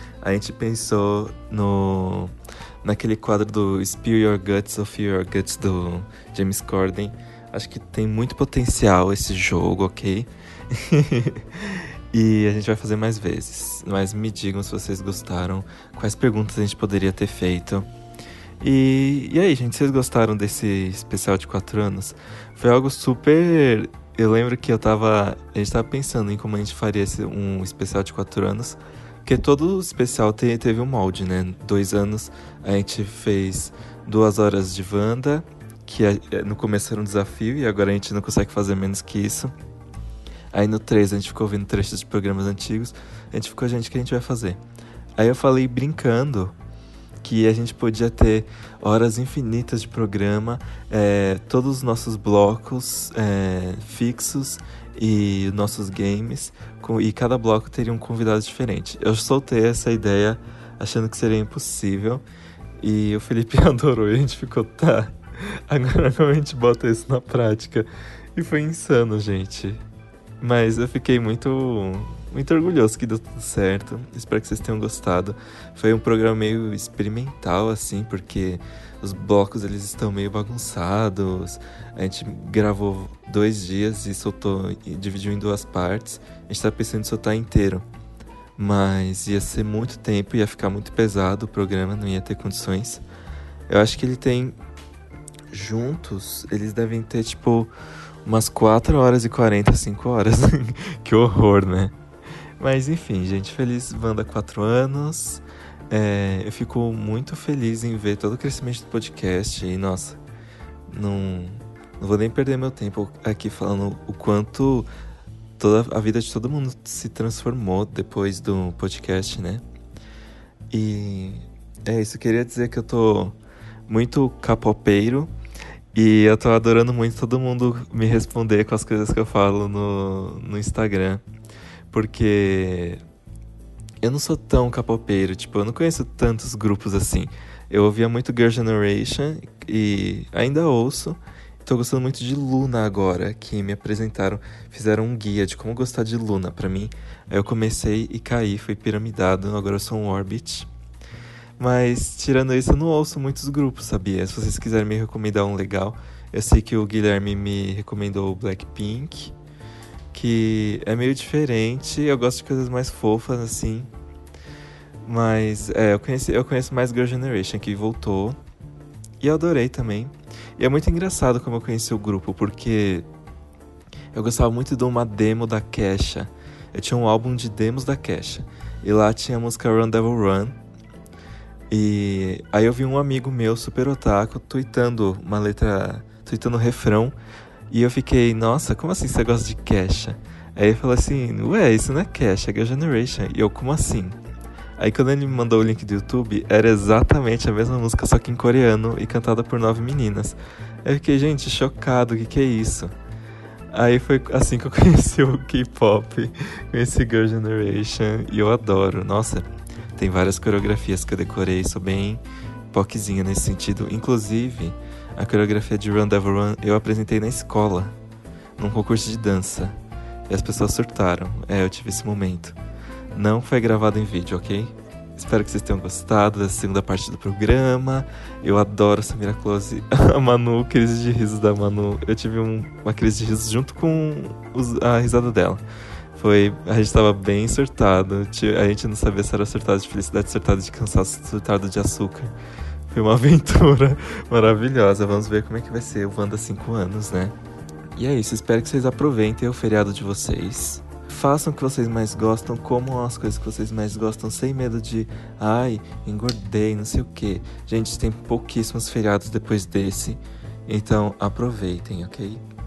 A gente pensou no naquele quadro do Spill Your Guts ou Fear Your Guts do James Corden. Acho que tem muito potencial esse jogo, ok? e a gente vai fazer mais vezes. Mas me digam se vocês gostaram, quais perguntas a gente poderia ter feito. E, e aí, gente, vocês gostaram desse especial de quatro anos? Foi algo super. Eu lembro que eu tava. A gente tava pensando em como a gente faria esse, um especial de quatro anos. Porque todo especial te- teve um molde, né? Dois anos a gente fez duas horas de Wanda, que a- eh, no começo era um desafio e agora a gente não consegue fazer menos que isso. Aí no 3 a gente ficou ouvindo trechos de programas antigos. A gente ficou, gente, o que a gente vai fazer? Aí eu falei brincando que a gente podia ter horas infinitas de programa, eh, todos os nossos blocos eh, fixos e nossos games, com- e cada bloco teria um convidado diferente. Eu soltei essa ideia achando que seria impossível, e o Felipe adorou, e a gente ficou, tá, agora como a gente bota isso na prática? E foi insano, gente. Mas eu fiquei muito, muito orgulhoso que deu tudo certo. Espero que vocês tenham gostado. Foi um programa meio experimental, assim, porque os blocos eles estão meio bagunçados. A gente gravou dois dias e soltou e dividiu em duas partes. A gente tá pensando em soltar inteiro. Mas ia ser muito tempo, ia ficar muito pesado o programa, não ia ter condições. Eu acho que ele tem juntos, eles devem ter, tipo, umas 4 horas e 45 horas. que horror, né? Mas enfim, gente, feliz Wanda 4 anos. É, eu fico muito feliz em ver todo o crescimento do podcast. E, nossa, não, não vou nem perder meu tempo aqui falando o quanto toda a vida de todo mundo se transformou depois do podcast, né? E é isso, eu queria dizer que eu tô muito capopeiro e eu tô adorando muito todo mundo me responder com as coisas que eu falo no, no Instagram. Porque eu não sou tão capopeiro, tipo, eu não conheço tantos grupos assim. Eu ouvia muito Girl Generation e ainda ouço. Tô gostando muito de Luna agora, que me apresentaram, fizeram um guia de como gostar de Luna pra mim. Aí eu comecei e caí, fui piramidado, agora eu sou um Orbit. Mas, tirando isso, eu não ouço muitos grupos, sabia? Se vocês quiserem me recomendar um legal, eu sei que o Guilherme me recomendou o Blackpink, que é meio diferente, eu gosto de coisas mais fofas, assim. Mas, é, eu, conheci, eu conheço mais Girl Generation, que voltou. E eu adorei também. E é muito engraçado como eu conheci o grupo, porque eu gostava muito de uma demo da Kesha. Eu tinha um álbum de demos da Kesha. E lá tinha a música Run Devil Run. E aí eu vi um amigo meu, super otaku, tweetando uma letra, tweetando um refrão. E eu fiquei, nossa, como assim você gosta de Kesha? Aí ele falou assim, ué, isso não é Kesha, é Girl Generation. E eu, como assim? Aí quando ele me mandou o link do YouTube, era exatamente a mesma música, só que em coreano e cantada por nove meninas. Aí eu fiquei, gente, chocado, o que, que é isso? Aí foi assim que eu conheci o K-pop, conheci Girl Generation, e eu adoro. Nossa, tem várias coreografias que eu decorei, sou bem poquezinha nesse sentido. Inclusive, a coreografia de Run Devil Run eu apresentei na escola, num concurso de dança. E as pessoas surtaram. É, eu tive esse momento. Não foi gravado em vídeo, ok? Espero que vocês tenham gostado da segunda parte do programa. Eu adoro Samira Close. A Manu, crise de riso da Manu. Eu tive um- uma crise de riso junto com os- a risada dela. Foi. A gente tava bem surtado. Ti- A gente não sabia se era surtado de felicidade, surtado de cansaço, surtado de açúcar. Foi uma aventura maravilhosa. Vamos ver como é que vai ser o Wanda 5 anos, né? E é isso, espero que vocês aproveintem o feriado de vocês. Façam o que vocês mais gostam, comam as coisas que vocês mais gostam, sem medo de, ai, engordei, não sei o que. Gente, tem pouquíssimos feriados depois desse, então aproveitem, ok?